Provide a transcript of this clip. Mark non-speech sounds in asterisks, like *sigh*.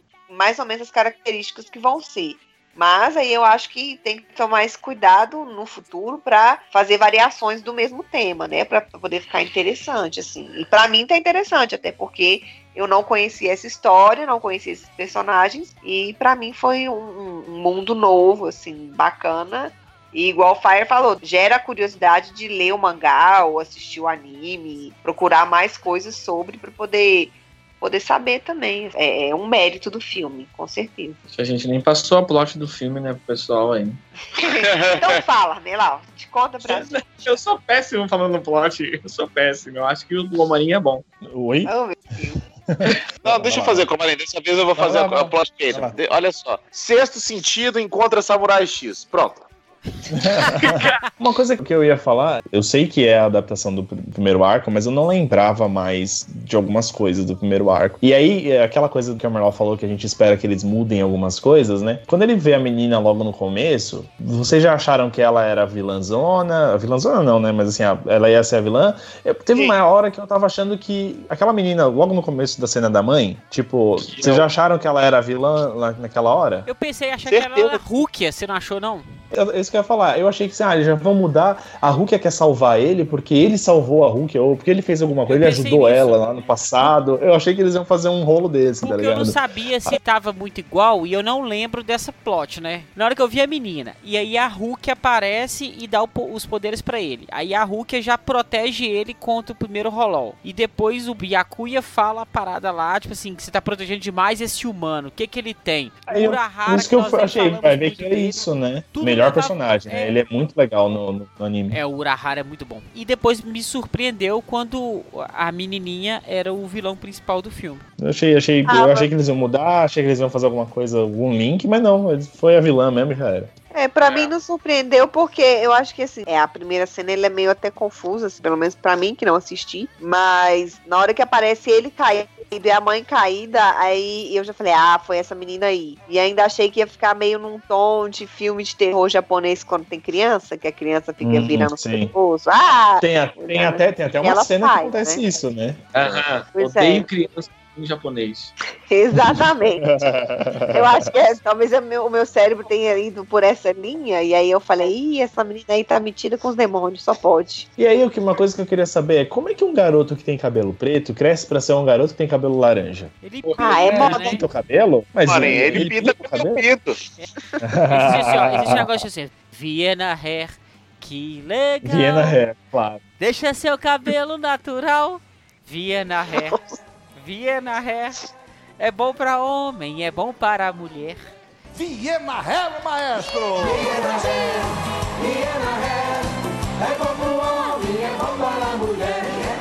mais ou menos as características que vão ser. Mas aí eu acho que tem que tomar esse cuidado no futuro para fazer variações do mesmo tema, né? Para poder ficar interessante, assim. E para mim tá interessante, até porque eu não conhecia essa história, não conhecia esses personagens, e para mim foi um, um mundo novo, assim, bacana. E igual o Fire falou, gera a curiosidade de ler o mangá ou assistir o anime, procurar mais coisas sobre para poder poder saber também. É, é um mérito do filme, com certeza. A gente nem passou a plot do filme, né, pro pessoal aí. *laughs* então fala, Melau, te conta pra gente. Eu sou péssimo falando plot. Eu sou péssimo. Eu acho que o do Homem-Aranha é bom. Oi? Oh, meu Deus. Não, deixa eu fazer como além. Dessa vez eu vou fazer a, a plot Olha só. Sexto sentido encontra Samurai X. Pronto. *laughs* Uma coisa que eu ia falar, eu sei que é a adaptação do pr- primeiro arco, mas eu não lembrava mais de algumas coisas do primeiro arco. E aí, é aquela coisa que o Merlau falou que a gente espera que eles mudem algumas coisas, né? Quando ele vê a menina logo no começo, vocês já acharam que ela era vilãzona? Vilãzona não, né? Mas assim, a- ela ia ser a vilã. Eu- teve Sim. uma hora que eu tava achando que aquela menina, logo no começo da cena da mãe, tipo, Que vocês não. já acharam que ela era a vilã naquela hora? Eu pensei em achar que ela era Rúquia, você não achou, não? Eu- É isso que eu ia falar. Eu achei que assim, ah, eles já vão mudar. A Rukia quer salvar ele porque ele salvou a Rukia, ou porque ele fez alguma coisa, Eu ele ajudou nisso. ela lá no passado. Eu achei que eles iam fazer um rolo desse, tá Porque eu não ligado? sabia se tava muito igual e eu não lembro dessa plot, né? Na hora que eu vi a menina, e aí a Hulk aparece e dá o os poderes pra ele. Aí a Hulk já protege ele contra o primeiro Rolol. E depois o Byakuya fala a parada lá, tipo assim, que você tá protegendo demais esse humano. O que que ele tem? Eu- Urahara, Isso que eu nós nem achei, vai ver que é isso, né? Tudo Melhor leva- personagem, é. né? Ele é muito legal no, no- no anime. É, o Urahara é muito bom. E depois me surpreendeu quando a menininha era o vilão principal do filme. Eu achei, achei, Ah, eu mas- achei que eles iam mudar, achei que eles iam fazer alguma coisa, algum link, mas não, foi a vilã mesmo e já era. É, pra mim não surpreendeu, porque eu acho que assim, é, a primeira cena ele é meio até confusa, assim, pelo menos pra mim que não assisti. Mas na hora que aparece ele caído e a mãe caída, aí eu já falei, ah, foi essa menina aí. E ainda achei que ia ficar meio num tom de filme de terror japonês quando tem criança, que a criança fica Uhum, virando o sim. pescoço. Ah! Tem, a- tem até, tem até uma cena que faz, acontece né? isso, né? Aham. Pois Odeio é. criança em japonês. *laughs* Exatamente. Eu acho que é, talvez o meu, o meu cérebro tenha ido por essa linha, e aí eu falei, ih, essa menina aí tá metida com os demônios, só pode. E aí, uma coisa que eu queria saber é como é que um garoto que tem cabelo preto cresce pra ser um garoto que tem cabelo laranja? Ele Ah, é pinta, moda. né? Pinta o cabelo? Mas Mano, ele, pinta o com o cabelo? pinto. *laughs* Existe, assim, ó, existe um negócio assim, Viena Hair, que legal. Viena Hair, claro. Deixa seu cabelo natural. Viena Hair. Viena Hair. É bom pra homem, é bom para a mulher. Viena Hair, maestro!